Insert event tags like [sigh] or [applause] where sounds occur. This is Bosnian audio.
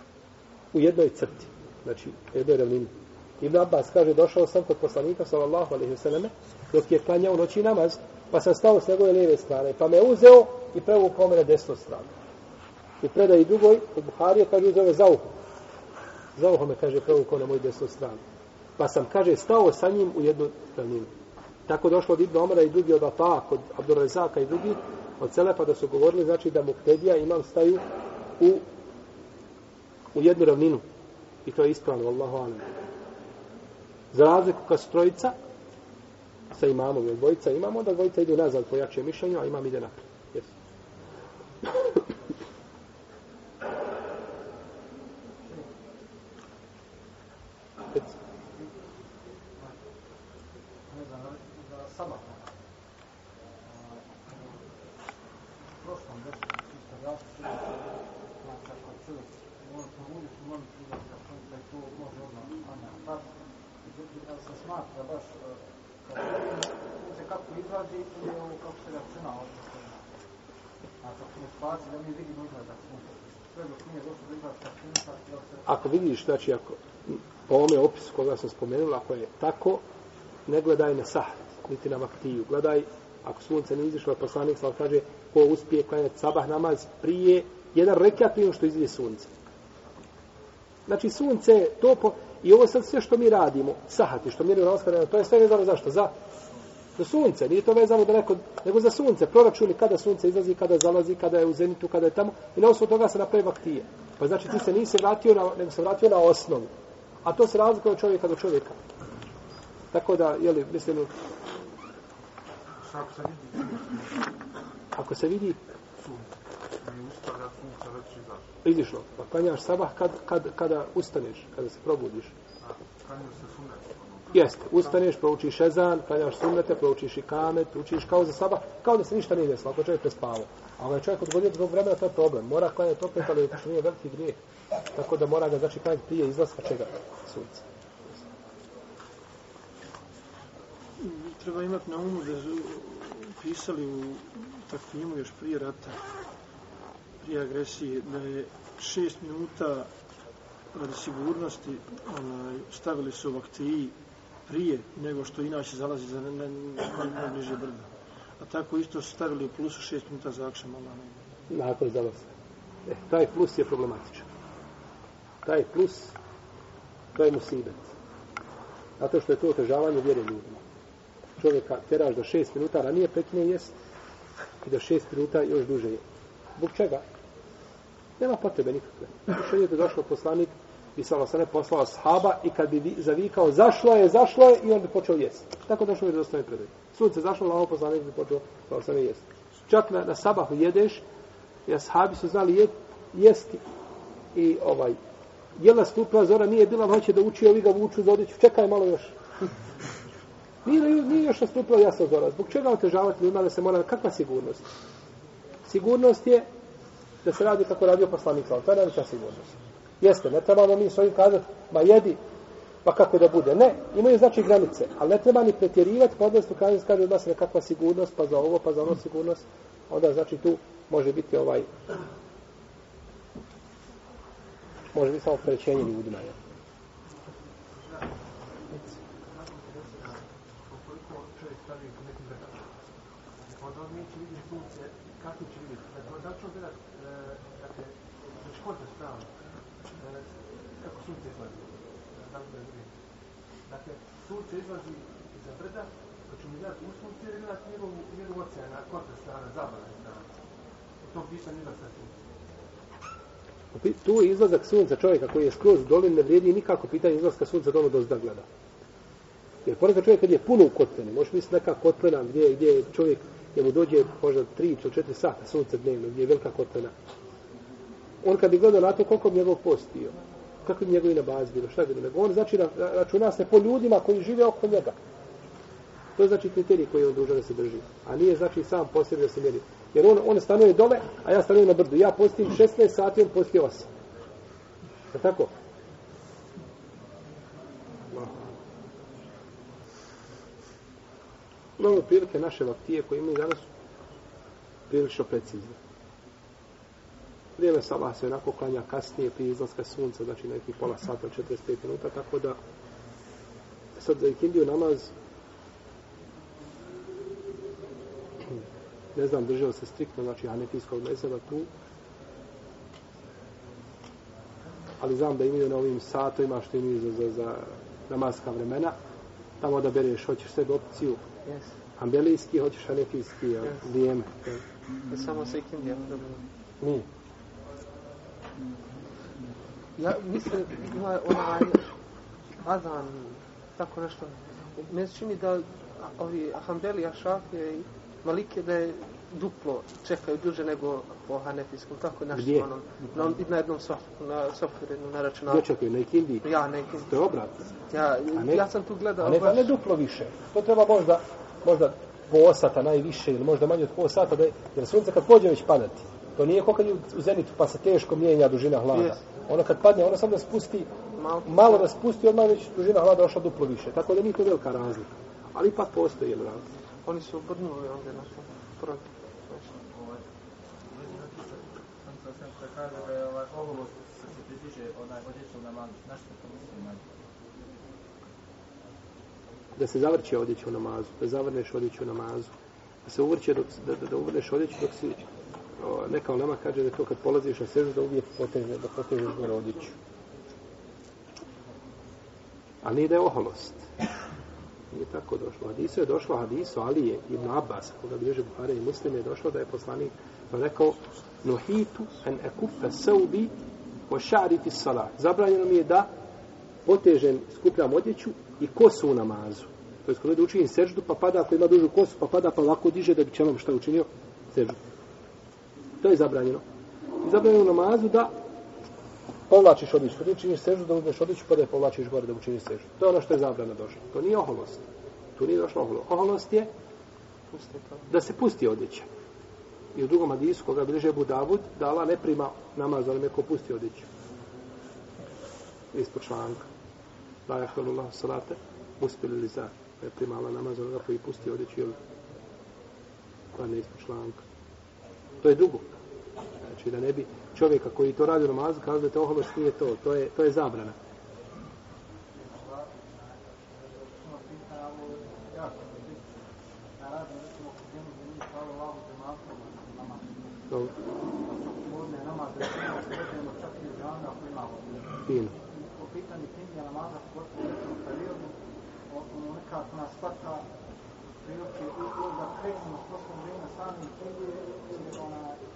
u jednoj crti. Znači, u jednoj ravnini. Ibn Abbas kaže, došao sam kod poslanika, sallallahu alaihi vseleme, dok je klanjao noći namaz, pa sam stao s njegove lijeve strane, pa me uzeo i prevukao me na desnu stranu. U predaji drugoj, u Buharije, kaže, uzeo me za uho. Za uho me, kaže, prevukao na moju desnu stranu. Pa sam, kaže, stao sa njim u jednu ravninu. Tako došlo od Ibn Omara i drugi od Ata, kod Abdurrezaka i drugi, od Selefa da su govorili, znači da Muktedija imam staju u, u jednu ravninu. I to je ispravno, Allahu alam. Za razliku kad su trojica, sa imamom, jer dvojica imamo, onda dvojica idu nazad po jačem mišljenju, a imam ide naprijed. Yes. Reci. ne znam, za sabah. U prošlom desu, isto vrati se, znači ako čovjek može probuditi, može probuditi da sunce i to može odmah anja tad. Međutim, da se smatra baš e, kad sunce kako izlazi ili ovo kako se računa odnosno. Znači, ako smo u situaciji da mi vidimo izlazak sunca, sve dok nije došlo do izlaska sunca, da se Ako vidiš, znači, ako, po ome opisu koga sam spomenula, ako je tako, ne gledaj na sah, niti na vaktiju. Gledaj, ako sunce ne izišlo, poslanik sam kaže, ko uspije klanjati sabah namaz prije, jedan rekat prije što izide sunce. Znači, sunce je to po... I ovo sad sve što mi radimo, sahati, što mi radimo, to je sve vezano zašto? Za, za sunce. Nije to vezano da neko, nego za sunce. Proračuni kada sunce izlazi, kada zalazi, kada je u zenitu, kada je tamo. I na osnovu toga se napravi vaktije. Pa znači ti se nisi vratio na, nego se vratio na osnovu. A to se razlikuje od čovjeka do čovjeka. Tako da, jeli, mislim, Ako se vidi ako se vidi sunce izišlo, pa klanjaš sabah kad, kad, kada ustaneš, kada se probudiš. Klanjaju se sunet. Jeste, ustaneš, proučiš ezan, klanjaš sunnete, proučiš i kamet, učiš kao za sabah, kao da se ništa nije desilo, ako čovjek prespavao. A ovaj čovjek odgodio do vremena, to je problem. Mora klanjati opet, ali što nije veliki grijeh. Tako da mora ga, znači, klanjati prije izlaska čega? Sunca. treba imati na umu da su pisali u takvimu još prije rata, prije agresije, da je šest minuta radi sigurnosti onaj, stavili su vaktiji prije nego što inače zalazi za najbliže ne, ne, brdo. A tako isto su stavili u plusu šest minuta za akšam, Allah ne. Ono Nakon zalaska. E, taj plus je problematičan. Taj plus, to je musibet. Zato što je to otežavanje vjere ljudima. čovjeka teraš da šest minuta ranije prekine jest i da šest minuta još duže je. Zbog čega? Nema potrebe nikakve. Što je došlo poslanik i sa ne poslao sahaba i kad bi zavikao zašlo je, zašlo je i on bi počeo jesti. Tako došlo je do dostojne predaje. Sunce zašlo, lavo poslanik bi počeo sa ne jesti. Čak na, na sabahu jedeš, i ashabi su znali je, jesti i ovaj jela stupila zora, nije bila, hoće da uči, ovi ga vuču za odjeću, čekaj malo još. [laughs] Nije, nije još nastupila jasna zora. Zbog čega otežavati ljudima da se mora, kakva sigurnost? Sigurnost je da se radi kako radio poslanik, to je najveća sigurnost. Jeste, ne trebamo mi svojim kazati, ma jedi, pa kako da bude. Ne, imaju znači granice, ali ne treba ni pretjerivati, pa odnosno kaže, kaže od nas nekakva sigurnost, pa za ovo, pa za ono sigurnost, onda znači tu može biti ovaj, može biti samo prećenje ljudima. Ja. Kako čovjek stavi u nekim gledačima, onda on neće vidjeti sunce, kako će vidjeti. Dakle, da će on gledat, e, dakle, znači kontra strana, e, kako sunce izlazi. Da li da vidim. Dakle, sunce izlazi iza brda, pa ćemo gledati u sunce ili gledati njegovu, njegovu ocean na kontra strana, zabrana strana. U tom pisanju sa sunce. Pa tu je izlazak sunca čovjeka koji je skroz dole dolin ne vrijedi nikako pitanje izlaska sunca dole do zda gleda. Jer ponekad čovjek kad je puno u kotleni, možeš misliti neka kotlena gdje, gdje čovjek, gdje mu dođe možda 3 ili 4 sata sunce dnevno, gdje je velika kotlena. On kad bi gledao na to koliko bi njegov post bio, kako bi njegovi na bazi bilo, šta bi bilo, nego on znači računa se po ljudima koji žive oko njega. To je znači kriterij koji je on dužan da se drži. A nije znači sam po sebi da se mjeri. Jer on, on stanuje dole, a ja stanujem na brdu. Ja postim 16 sati, on posti 8. Je tako? Imamo prilike naše vaktije koje imaju danas prilično precizne. Vrijeme sabah se onako klanja kasnije prije izlaska sunca, znači neki pola sata, 45 minuta, tako da sad za ikindiju namaz ne znam, držao se striktno, znači hanefijskog mezeva tu, ali znam da imaju na ovim satovima što imaju za, za, za namaska vremena, tamo da bereš, hoćeš sebi opciju, Jes. ambelijski, hoćeš hanefijski, ja, Yes. vrijeme. Je samo sa ikindijom problem. Nije. Ja mislim, ima onaj Azan, tako nešto. Meni se čini da ovi Ahambelija, Šafije i Malike da je duplo čekaju duže nego po Hanefijskom, tako nešto. Gdje? Ono, na, on- na jednom softveru, na softveru, na Gdje računaru. čekaju, na ikindiji? Ja, neki. To je obratno. Ja, ne- ja sam tu gledao. A ne, baš- ne duplo više. To treba možda, možda pola sata najviše ili možda manje od pola sata, da je, jer sunce kad pođe već padati, to nije kao kad je u zenitu pa se teško mijenja dužina hlada. Yes. Ono kad padne, ono samo da spusti, Malo, malo da spusti, odmah već dužina hlada došla duplo više. Tako da nije to velika razlika. Ali ipak postoji jedan razlika. Oni su obrnuli ovdje na to. Protiv. Sam sam se kaže da je ovaj oholost se se približe onaj odjeću na manu. Znaš što to mislim na Da se zavrće odjeću u namazu, da zavrneš odjeću u namazu, da se uvrće, dok, da, da, da uvrneš odjeću dok si, o, neka nama kaže da to kad polaziš na sežu da uvijek poteže, da potežeš gore odjeću. A nije da je oholost. Nije tako došlo. Hadisu je došlo, hadisu Alije ibn Abbas, koga bilježe Buhari i Muslime, je došlo da je poslanik pa rekao Nohitu en ekupe saubi o šari fi salat. Zabranjeno mi je da potežem, skupljam odjeću i kosu u namazu. To je skoro da učinim seždu, pa pada, ako ima dužu kosu, pa pada, pa lako diže da bi čelom šta učinio? Seždu. To je zabranjeno. I zabranjeno namazu da povlačiš odjeću. Kad činiš sežu, da uzmeš odjeću, pa da je povlačiš gore da učiniš sežu. To je ono što je zabrana došlo. To nije oholost. Tu nije došlo oholost. Oholost je Pusti da se pusti odjeća. I u drugom hadisu, koga bliže Abu Davud, da Allah ne prima namaz onome ko pusti odjeću. Ispod članka. La jahalullah salate, uspjeli li za ne prima Allah namaz onoga koji pusti odjeću, jel koja ne ispod članka. To je drugo. Znači da ne bi čovjeka koji to radi u namazu, kaže da te oholost nije to. To je, to je zabrana. Ima je fino. Po pitanju kindija namaza, pogotovo u periodu, nekako nas hvata prilike i da krenemo prosto vrijeme sami prije ili ona